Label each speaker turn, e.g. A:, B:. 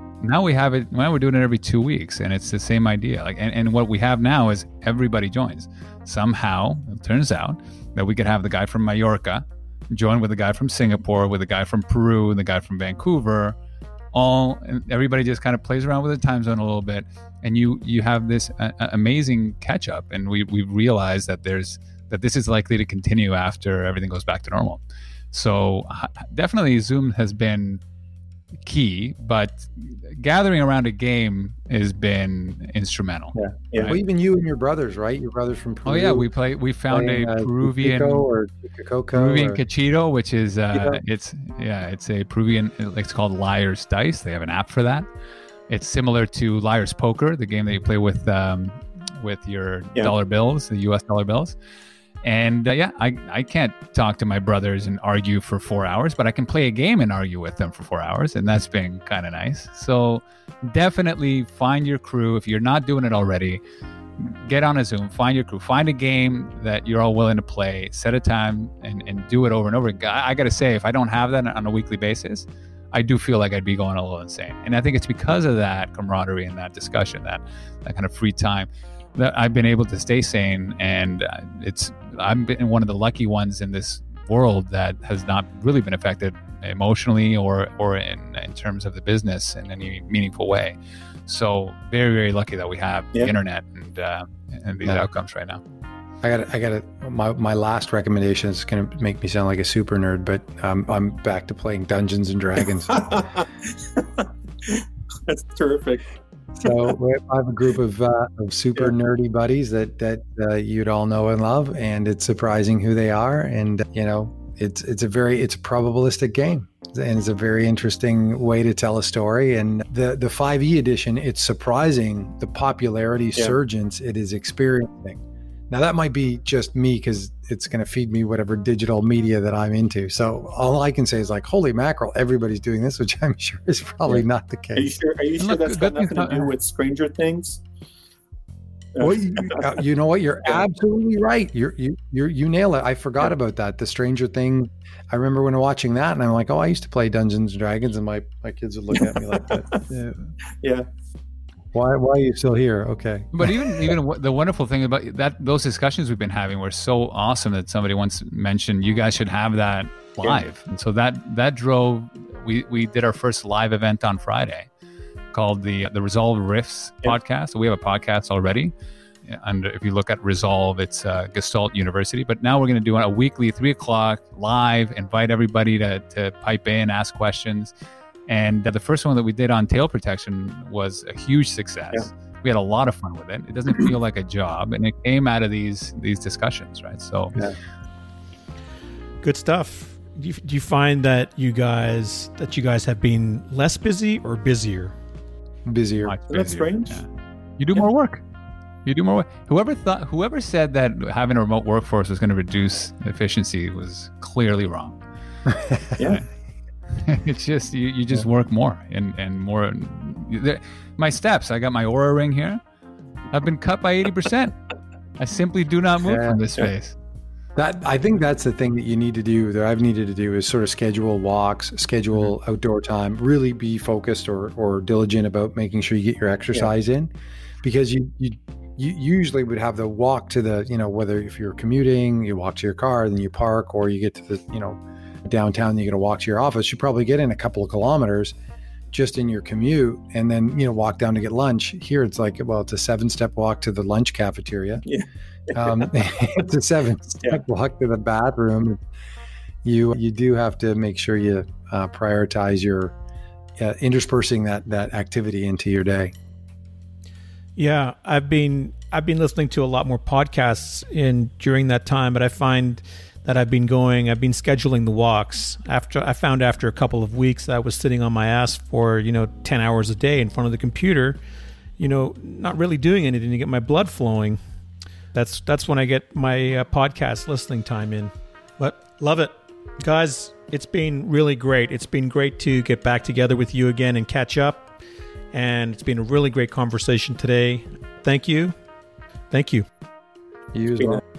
A: Now we have it. Now we're doing it every two weeks, and it's the same idea. Like, and, and what we have now is everybody joins. Somehow, it turns out that we could have the guy from Mallorca join with a guy from Singapore, with a guy from Peru, and the guy from Vancouver. All everybody just kind of plays around with the time zone a little bit, and you you have this uh, amazing catch up. And we we realize that there's that this is likely to continue after everything goes back to normal. So definitely, Zoom has been key, but gathering around a game has been instrumental.
B: Yeah, yeah. Right? Well, even you and your brothers, right? Your brothers from Peru.
A: Oh yeah, we play. We found playing, a uh, Peruvian
B: or
A: Peruvian or... cachito, which is uh, it's yeah, it's a Peruvian. It's called Liar's Dice. They have an app for that. It's similar to Liar's Poker, the game that you play with um, with your yeah. dollar bills, the U.S. dollar bills. And uh, yeah, I, I can't talk to my brothers and argue for four hours, but I can play a game and argue with them for four hours. And that's been kind of nice. So definitely find your crew. If you're not doing it already, get on a Zoom, find your crew, find a game that you're all willing to play, set a time and, and do it over and over. I, I got to say, if I don't have that on a weekly basis, I do feel like I'd be going a little insane. And I think it's because of that camaraderie and that discussion, that, that kind of free time that I've been able to stay sane, and uh, it's I've been one of the lucky ones in this world that has not really been affected emotionally or or in in terms of the business in any meaningful way. So very very lucky that we have yeah. the internet and uh, and these yeah. outcomes right now.
B: I got I got it. My my last recommendation is going to make me sound like a super nerd, but um, I'm back to playing Dungeons and Dragons.
C: That's terrific
B: so I have a group of, uh, of super yeah. nerdy buddies that that uh, you'd all know and love, and it's surprising who they are. And you know, it's it's a very it's a probabilistic game, and it's a very interesting way to tell a story. And the the 5e edition, it's surprising the popularity yeah. surgence it is experiencing. Now that might be just me because it's going to feed me whatever digital media that I'm into. So all I can say is like, holy mackerel, everybody's doing this, which I'm sure is probably yeah. not the case.
C: Are you sure? Are you sure look, that's got nothing to do with Stranger Things?
B: Well, you, uh, you, know what? You're absolutely right. You're you you you nail it. I forgot yeah. about that. The Stranger Thing. I remember when watching that, and I'm like, oh, I used to play Dungeons and Dragons, and my my kids would look at me like that.
C: Yeah. yeah.
B: Why, why are you still here? Okay.
A: But even even the wonderful thing about that those discussions we've been having were so awesome that somebody once mentioned you guys should have that live. Yeah. And so that that drove we we did our first live event on Friday called the the Resolve Riffs yeah. podcast. So we have a podcast already. And if you look at Resolve, it's uh, Gestalt University. But now we're going to do a weekly three o'clock live. Invite everybody to to pipe in, ask questions and the first one that we did on tail protection was a huge success. Yeah. We had a lot of fun with it. It doesn't feel like a job, and it came out of these these discussions, right? So, yeah.
D: good stuff. Do you, do you find that you guys that you guys have been less busy or busier?
B: Busier.
C: busier. That's strange. Yeah.
A: You do yeah. more work. You do more work. Whoever thought, whoever said that having a remote workforce was going to reduce efficiency was clearly wrong.
C: yeah.
A: it's just you, you just yeah. work more and and more. My steps. I got my Oura ring here. I've been cut by eighty percent. I simply do not move yeah, from this space.
B: That I think that's the thing that you need to do. That I've needed to do is sort of schedule walks, schedule mm-hmm. outdoor time, really be focused or or diligent about making sure you get your exercise yeah. in, because you you you usually would have the walk to the, you know, whether if you're commuting, you walk to your car, then you park, or you get to the, you know, downtown, you're going to walk to your office. You probably get in a couple of kilometers just in your commute and then, you know, walk down to get lunch. Here it's like, well, it's a seven step walk to the lunch cafeteria.
C: Yeah.
B: um, it's a seven step yeah. walk to the bathroom. You, you do have to make sure you uh, prioritize your uh, interspersing that, that activity into your day.
D: Yeah, I've been I've been listening to a lot more podcasts in during that time, but I find that I've been going, I've been scheduling the walks. After I found after a couple of weeks that I was sitting on my ass for, you know, 10 hours a day in front of the computer, you know, not really doing anything to get my blood flowing. That's that's when I get my uh, podcast listening time in. But love it. Guys, it's been really great. It's been great to get back together with you again and catch up and it's been a really great conversation today. Thank you. Thank you.
B: You as well.